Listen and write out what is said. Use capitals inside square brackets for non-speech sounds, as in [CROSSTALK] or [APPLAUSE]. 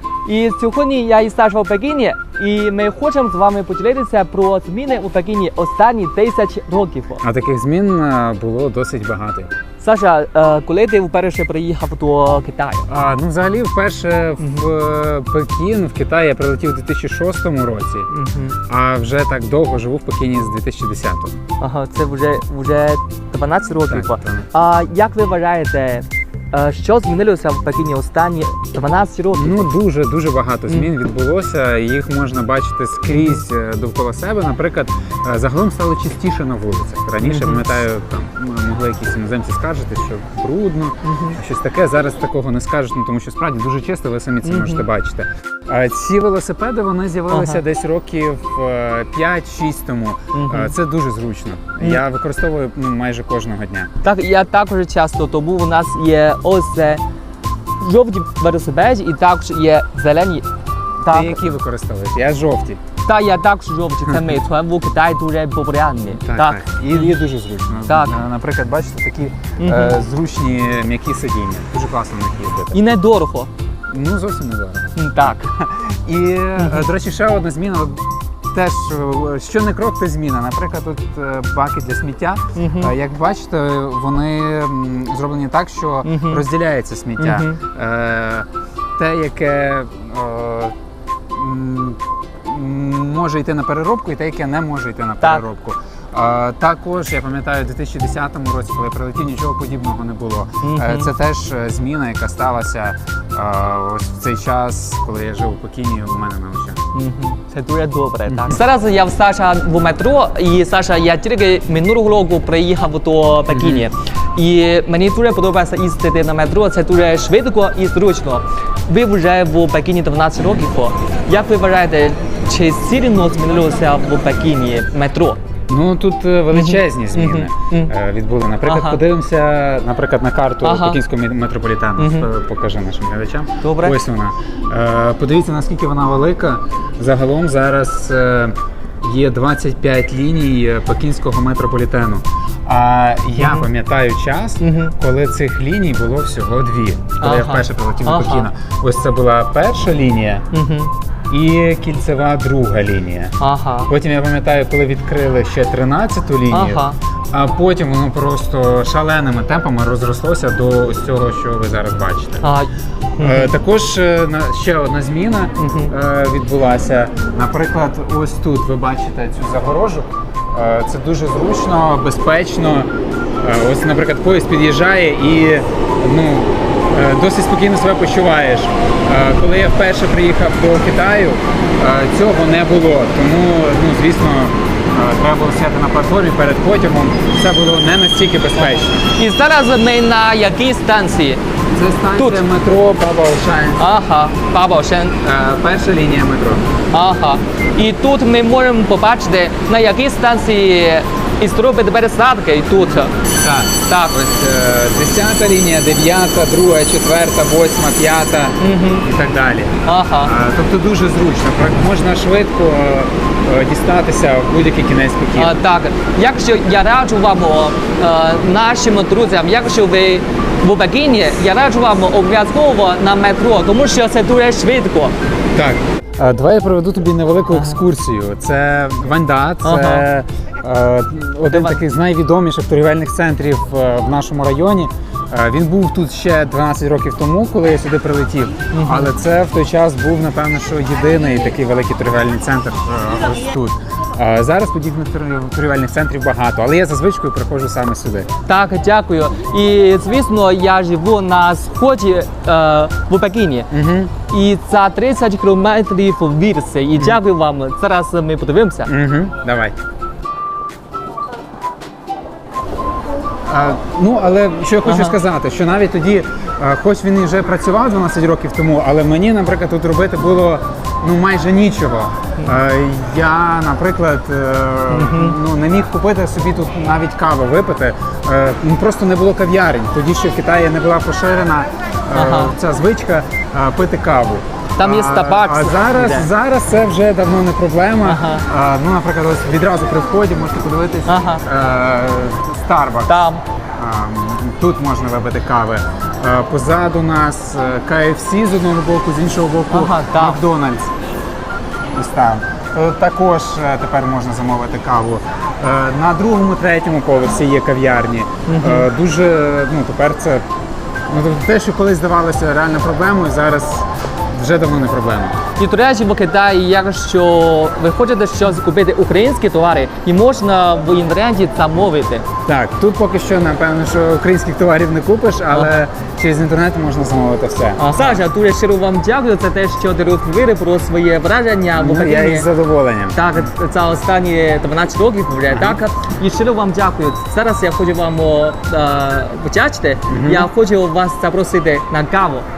І сьогодні я із Саша у Пекіні, і ми хочемо з вами поділитися про зміни у Пекіні останні 10 років. А таких змін е, було досить багато. Саша, е, коли ти вперше приїхав до Китаю? А ну взагалі, вперше в е, Пекін в Китай я прилетів у 2006 році, а вже так довго живу в Пекіні з 2010-го. Ага, це вже, вже 12 років. Так, так. А як ви вважаєте, що змінилося в Пекіні останні 12 років? Ну дуже дуже багато змін відбулося. Їх можна бачити скрізь е, довкола себе. Наприклад, е, загалом стало чистіше на вулицях. Раніше пам'ятаю, там могли якісь іноземці скаржитись, що брудно, щось таке. Зараз такого не скажуть, ну тому що справді дуже чисто, ви самі це можете бачити. А ці велосипеди вони з'явилися Ага. десь років е, 5-6 тому. Е, Це дуже зручно. Я використовую ну, майже кожного дня. Так, я також часто, тому у нас є ось е, жовті велосипеді і також є зелені. Так, Ти які використовуєш? Я жовті. та я також жовті, це Meituan [LAUGHS] в Китаї дуже популярні. Так, І, і дуже зручно. Так. Наприклад, бачите, такі е, зручні м'які сидіння. Дуже класно на них їздити. І недорого. Ну зовсім не дорого. Так. [LAUGHS] І е, до речі, ще одна зміна. Теж е, що не крок, то зміна. Наприклад, тут е, баки для сміття. Е, Як бачите, вони зроблені так, що угу. розділяється сміття. Угу. Те, яке може йти на переробку, і те, яке не може йти на Так. переробку. Також я пам'ятаю, у 2010 році, коли я прилетів, нічого подібного не було. Е, Це теж е, зміна, яка сталася е, ось в цей час, коли я жив у Пекіні у мене на очах. Мгм. Це дуже добре. Так. Зараз я в Саша в метро, і Саша, я тільки минулого року приїхав до Пекіні. І мені дуже подобається їздити на метро, це дуже швидко і зручно. Ви вже в Пекіні 12 років. Як ви вважаєте, чи сильно змінилося в Пекіні метро? Ну тут е, величезні зміни е, відбули. Наприклад, Ага. подивимося, наприклад, на карту Ага. Пекінського. Мгм. Е, Покажи нашим глядачам. Добре. Ось вона. Подивіться, наскільки вона велика. Загалом зараз є 25 ліній Пекінського метрополітену. А я Мгм. пам'ятаю час, Мгм. коли цих ліній було всього дві. Коли я вперше прилетів до Пекіна. Ось це була перша лінія Мгм. І кільцева друга лінія. Ага. Потім я пам'ятаю, коли відкрили ще 13-ту лінію, Ага. а потім воно просто шаленими темпами розрослося до ось цього, що ви зараз бачите. А, Е, також е, на- ще одна зміна е, відбулася. Наприклад, ось тут ви бачите цю загорожу. Е, це дуже зручно, безпечно. Е, ось, наприклад, поїзд під'їжджає і ну, досить спокійно себе почуваєш. Е, коли я вперше приїхав до Китаю, е, цього не було. Тому, ну, звісно, е, треба було сидіти на платформі перед потягом. Це було не настільки безпечно. І зараз ми на якій станції? Це станція Тут. метро Бабаошань. Ага, Бабошен. Е, Перша лінія метро. Ага. І тут ми можемо побачити, на якій станції і зробити пересадки і тут. Так. Так. Ось е, 10 лінія, 9, 2, 4, 8, 5 Мгм. і так далі. Ага. Е, Тобто дуже зручно. Можна швидко е, е, дістатися в будь-який кінець. А, так, якщо я раджу вам е, нашим друзям, якщо ви в Пекіні, я раджу вам обов'язково на метро, тому що це дуже швидко. Так. Давай я проведу тобі невелику екскурсію. Це Ванда, це Ага. один Давай. з найвідоміших торгівельних центрів е, в нашому районі. Е, Він був тут ще 12 років тому, коли я сюди прилетів. Але це в той час був, напевно, що єдиний такий великий торгівельний центр е, ось тут. Е, Зараз подібних торгів- торгівельних центрів багато, але я за звичкою приходжу саме сюди. Так, дякую. І звісно, я живу на сході е, в Пекіні. Угу. І за 30 кілометрів від. І дякую вам. Зараз ми подивимося. Угу. Давай. А, ну, але що я хочу Ага. сказати, що навіть тоді, а, хоч він і вже працював 12 років тому, але мені, наприклад, тут робити було ну майже нічого. Е, я, наприклад, е, ну не міг купити собі тут навіть каву випити. Е, ну просто не було кав'ярень. Тоді ще в Китаї не була поширена е, Ага. ця звичка пити каву. Там є А- Starbucks. А зараз, Де? зараз це вже давно не проблема. Ага. А, ну, наприклад, ось відразу при вході можете подивитись Ага. е, Starbucks. Там. А, тут можна випити кави. Е, Позаду нас е, KFC з одного боку, з іншого боку Ага, так. Макдональдс. Ось там. Е, Також е, тепер можна замовити каву. Е, На другому, третьому поверсі є кав'ярні. Е, Дуже ну тепер це ну те, що колись здавалося реально проблемою, зараз вже давно не проблема. І до речі, в Китаї, якщо ви хочете щось купити українські товари, і можна в інтернеті замовити. Так, тут поки що напевно, що українських товарів не купиш, але через інтернет можна замовити все. А, Саша, дуже щиро вам дякую за те, що ти розповіли про своє враження в Ну, я Україні. із задоволенням. Так, за останні 12 років вже так. І щиро вам дякую. Зараз я хочу вам о, е, подячити. Я хочу вас запросити на каву.